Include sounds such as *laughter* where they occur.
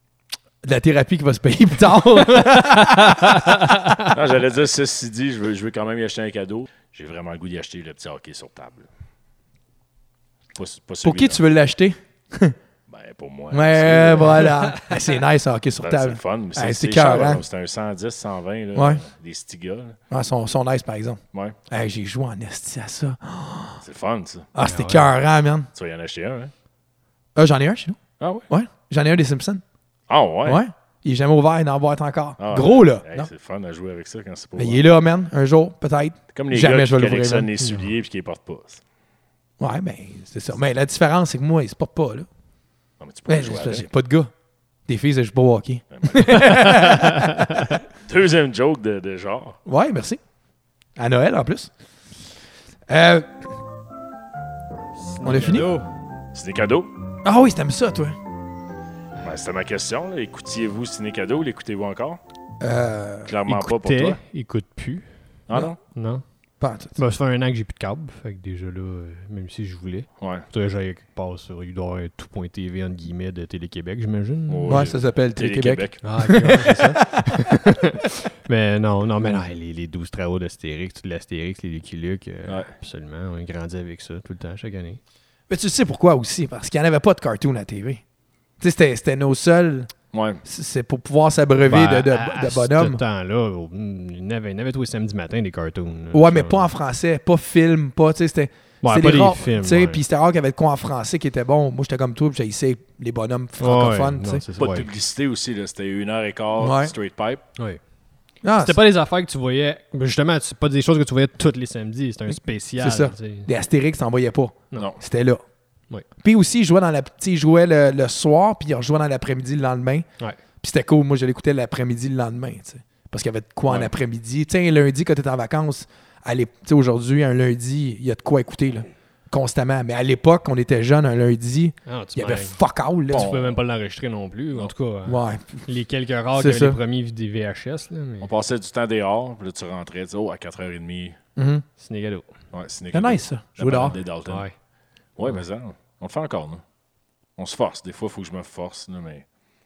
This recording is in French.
*laughs* De la thérapie qui va se payer plus tard. Non, j'allais dire, ceci dit, je veux, je veux quand même y acheter un cadeau. J'ai vraiment le goût d'y acheter le petit hockey sur table. Pas, pas Pour celui-là. qui tu veux l'acheter? Ben, pour moi. Ouais, *laughs* voilà. Ah, c'est nice, hockey C'est sur ben, c'est table. le fun. mais Ah, C'est c'est c'est cher, cœur, hein? là. C'est un 110, 120, là, Ouais. des Stiga. là. Ah, son, son nice, par exemple. Ouais, Hey, J'ai joué en esti à ça. c'est le fun, ça. Ah, c'était écœurant, man. Tu vas y en acheter un, hein? Ah, j'en ai un chez nous. Ah ouais? Ouais. J'en ai un des Simpsons. Ah ouais? Ouais. Il est jamais ouvert, il est en boîte encore. Ah, Gros, là. Hey, Non? c'est hein. le fun à jouer avec ça quand c'est pas Mais ouvert. il est là, man. Un jour, peut-être. Comme les Jamais gars je vais qui l'ouvrir, collectionnent man. les souliers et qui les portent pas. Ouais, mais c'est ça. Mais la différence, c'est que moi, il se porte pas, là. Non, mais tu peux Ben, pas jouer c'est parce que j'ai avec. pas de gars. Des filles, je joue pas au hockey. Deuxième joke de, de genre. Ouais, merci. À Noël, en plus. Euh, On a fini? C'est des cadeaux. Ah oui, t'aimes ça, toi? Ben, c'était ma question. là. Écoutiez-vous Ciné Cadeau? L'écoutez-vous encore? Euh, Clairement pas pour Écoutait, toi. écoute plus. Ah non? Non. pas en tout. Ben, ça fait un an que j'ai plus de câble. Fait que déjà là, euh, même si je voulais. Ouais. Faudrait que j'aille quelque part sur euh, tout.tv entre guillemets de Télé-Québec, j'imagine. Ouais. Ouais, ça s'appelle Télé-Québec. Télé-Québec. Ah, ok, ouais, c'est ça. *laughs* mais non, non, mais non, les, les 12 travaux d'Astérix, tout de l'Astérix, les Lucky Luke, euh, Ouais. absolument, on grandit avec ça tout le temps, chaque année. Mais tu sais pourquoi aussi? Parce qu'il n'y en avait pas de cartoon à la TV. Tu sais, c'était- c'était nos seuls. Ouais. C'est c'est pour pouvoir s'abreuver de, Ben, de- à- de à bonhomme. Ce temps-là, au- hmm, il y en avait, il y en avait tous les samedis matin des cartoons. là, Ouais, ça. mais pas en français, pas film, pas, tu sais, c'était... Ouais, c'était pas les des rares, films, tu sais, ouais. Puis c'était rare qu'il y avait de quoi en français qui était bon. Moi, j'étais comme toi, puis j'ai essayé les bonhommes francophones, Ouais, tu non, sais. c'est ça, Pas ouais. de publicité aussi, là. C'était une heure et quart, Ouais. straight pipe. Ouais. Ah, C'était pas des affaires que tu voyais, ben, justement, c'est pas des choses que tu voyais tous les samedis, c'était un spécial. Mm, C'est ça. tu sais. Des Astérix, t'en voyais pas. Non. C'était là. Ouais. Puis aussi, ils jouaient, dans la, tu sais, ils jouaient le, le soir, puis ils rejouaient dans l'après-midi le lendemain. Ouais. Puis c'était cool. Moi, je l'écoutais l'après-midi le lendemain, tu sais. Parce qu'il y avait de quoi en Ouais. après-midi. Tu sais, un lundi, quand t'es en vacances, à l'ép- tu sais, aujourd'hui, un lundi, il y a de quoi écouter, là. Constamment. Mais à l'époque, on était jeunes, un lundi, Ah, tu il y avait m'en- fuck all, là. Tu pouvais même pas l'enregistrer non plus, en tout cas. euh, Ouais. Les quelques rares qui C'est avaient les ça. premiers vid- des VHS, là, mais On passait du temps dehors, puis là, tu rentrais, tu dis, oh, à 4h30. Mhm. c'est négalo. Ouais, ciné C'est Cadeau. nice, ça. La Jouer balade dehors. des Dalton. Ouais. Ouais, mais ça, on le fait encore, non? On se force. Des fois, il faut que je me force, là, mais.